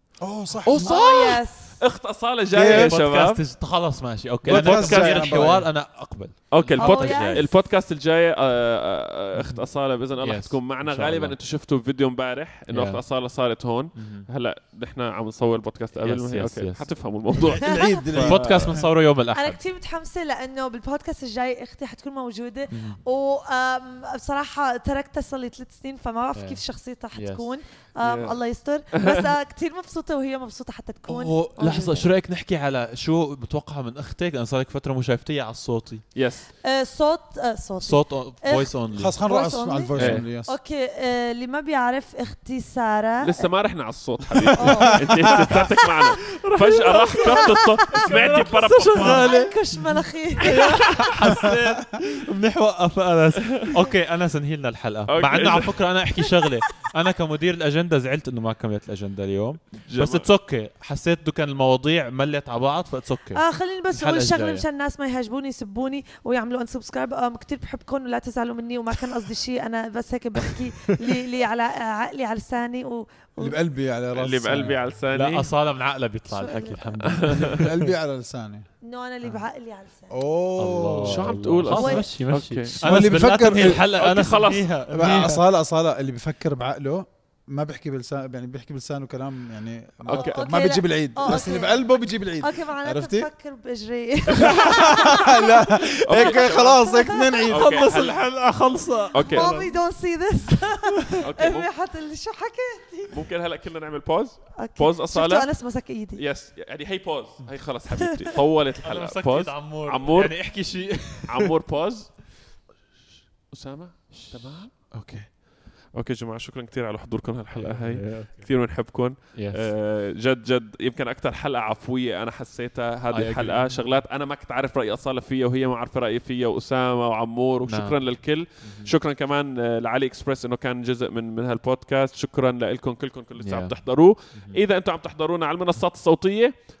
اوه صح أوه، صح. اوه يس اخت اصاله إيه، جايه يا كيف؟ شباب بودكاست خلص ماشي اوكي بودكاست لأنه بودكاست جاي. غير الحوار انا اقبل اوكي البودكاست أوه، يس. البودكاست الجاي آه، آه، آه، اخت اصاله باذن الله رح Yes. تكون معنا إن شاء غالبا الله. انتم شفتوا فيديو امبارح انه Yeah. اخت اصاله صارت هون هلا نحن عم نصور بودكاست قبل Yes, ما هي yes, اوكي yes. حتفهموا الموضوع العيد العيد البودكاست بنصوره يوم انا الاحد كثير متحمسه لانه بالبودكاست الجاي اختي حتكون موجوده وبصراحه تركتها صار لي ثلاث سنين فما بعرف Yeah. كيف شخصيتها Yes. حتكون أم، Yeah. الله يستر بس آه، كثير مبسوطه وهي مبسوطه حتى تكون موجودة. لحظة شو رأيك نحكي على شو بتوقعها من اختك؟ لأن صار لك فترة مو شايفتيها على الصوتي، يس آه، صوت آه، صوت صوت فويس اونلي خلاص خلينا نروح Voice على only. الفويس إيه. اونلي اوكي آه، اللي ما بيعرف اختي ساره لسه ما رحنا على الصوت حبيبي أوه. انت لساتك معنا فجاه راح كبت الصوت سمعتي برا انكش مناخير حسيت منيح وقف انس اوكي انس انهي لنا الحلقه أوكي. مع انه على فكره انا احكي شغله انا كمدير الاجنده زعلت انه ما كملت الاجنده اليوم بس اتس اوكي حسيت انه كان المواضيع ملت على بعض فاتس اوكي اه خليني بس الحلقة اقول شغله الجاية. مشان الناس ما يهاجموني يسبوني ويعملوا ان سبسكرايب آه كثير بحبكم ولا تزعلوا مني وما كان قصدي شيء انا بس هيك بحكي لي, لي على آه، عقلي على لساني و... اللي بقلبي على راسي اللي بقلبي على لا لساني اصاله من عقلها بيطلع شو الحكي قلت؟ الحمد لله بقلبي على لساني انه انا اللي بعقلي على لساني اوه الله. شو عم تقول خلص أصلاً؟ مشي مشي أوكي. هو انس اللي بفكر بفكر- انهي الحلقه أوكي، انس خلاص. انهيها، بقى انهيها. اصاله اصاله اللي بفكر بعقله ما بيحكي بلسان يعني بيحكي بلسانه كلام يعني أوكي. مرتب. أوكي، ما لا. بتجيب العيد أوه، بس أوكي. اللي بقلبه بتجيب العيد اوكي معناتها عرفتي؟ بفكر باجري لا هيك خلاص هيك بدنا نعيد أوكي، خلص هلا. الحلقه خلصة اوكي مامي دونت سي ذس اوكي مم- حط اللي شو حكيت ممكن هلا كلنا نعمل بوز اوكي Pause أصالة. شفتوا انس مسك ايدي يس يعني هي بوز هي خلص حبيبتي طولت انا الحلقه مسكت بوز إيد عمور عمور. يعني احكي شيء عمور بوز اسامه تمام اوكي اوكي جماعه شكرا كثير على حضوركم هالحلقه هاي كثير بنحبكم آه، جد جد يمكن اكثر حلقه عفويه انا حسيتها I agree. هذه الحلقه شغلات انا ما كنت عارف راي اصاله فيها وهي ما عارفه رايي فيها واسامه وعمور نعم. وشكرا للكل شكرا كمان آه، لعلي اكسبرس انه كان جزء من من هالبودكاست شكرا لكم كلكم كل اللي عم Yeah. تحضروه اذا انتم عم تحضرونا على المنصات الصوتيه